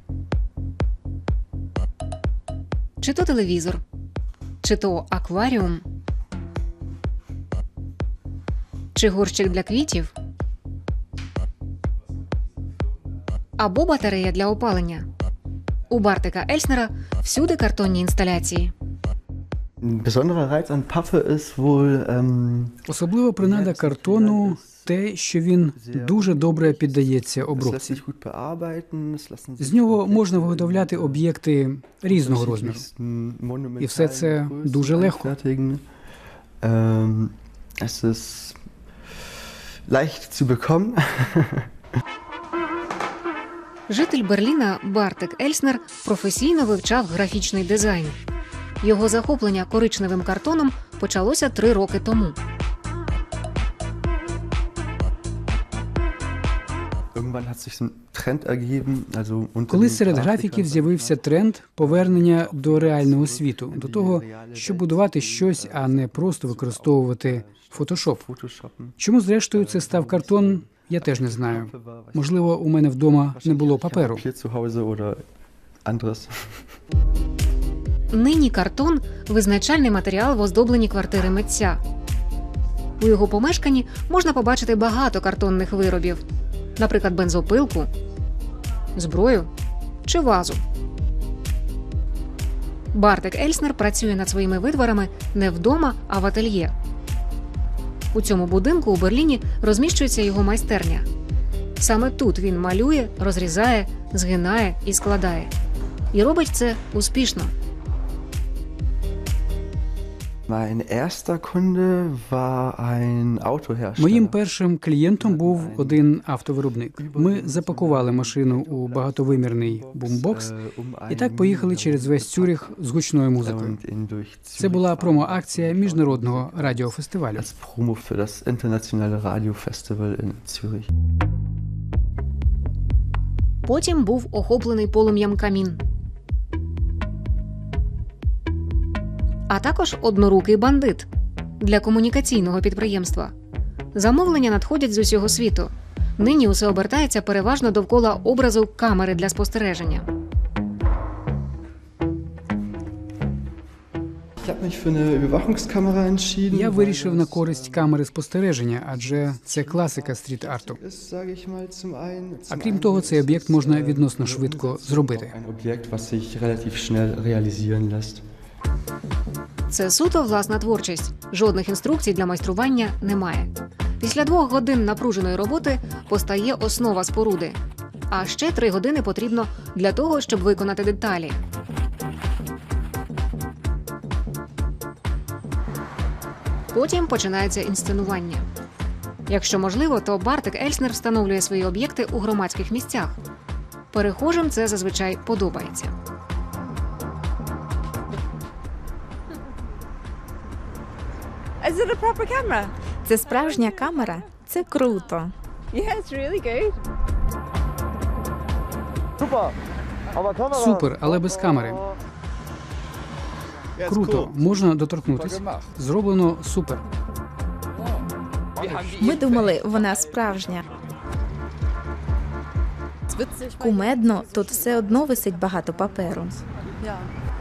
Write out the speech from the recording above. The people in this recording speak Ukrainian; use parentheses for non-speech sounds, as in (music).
Чи то телевізор, чи то акваріум, чи горщик для квітів, або батарея для опалення. У Бартика Ельснера всюди картонні інсталяції. Besonderer Reiz an Pappe ist wohl. Ähm, Особлива принада картону те, що він дуже добре піддається обробці. З нього можна виготовляти об'єкти різного розміру. І все це дуже легко. Ähm, es ist leicht zu bekommen. Житель Берліна Бартик Ельснер професійно вивчав графічний дизайн. Його захоплення коричневим картоном почалося три роки тому. Коли серед графіків з'явився тренд повернення до реального світу, до того, щоб будувати щось, а не просто використовувати фотошоп. Чому зрештою це став картон, я теж не знаю. Можливо, у мене вдома не було паперу. (laughs) Нині картон визначальний матеріал в оздобленні квартири митця. У його помешканні можна побачити багато картонних виробів, наприклад, бензопилку, зброю чи вазу. Бартик Ельснер працює над своїми витворами не вдома, а в ательє. У цьому будинку у Берліні розміщується його майстерня. Саме тут він малює, розрізає, згинає і складає. І робить це успішно. Моїм першим клієнтом був один автовиробник. Ми запакували машину у багатовимірний бумбокс Äh, um і так поїхали через весь Цюріх з гучною музикою. Це була промо-акція міжнародного радіофестивалю. Потім був охоплений полум'ям камін. А також однорукий бандит для комунікаційного підприємства. Замовлення надходять з усього світу. Нині усе обертається переважно довкола образу камери для спостереження. Я вирішив на користь камери спостереження, адже це класика zum einen. А крім того, цей об'єкт можна äh, відносно швидко зробити. Це суто власна творчість. Жодних інструкцій для майстрування немає. Після двох годин напруженої роботи постає основа споруди. А ще три години потрібно для того, щоб виконати деталі. Потім починається інсценування. Якщо можливо, то Бартик Ельснер встановлює свої об'єкти у громадських місцях. Перехожим це зазвичай подобається. Is it a proper camera? Це справжня камера. Це круто. Yeah, it's really good. Супер, але без камери. Круто, можна доторкнутися. Зроблено супер. Ми думали, вона справжня. Кумедно, тут все одно висить багато паперу.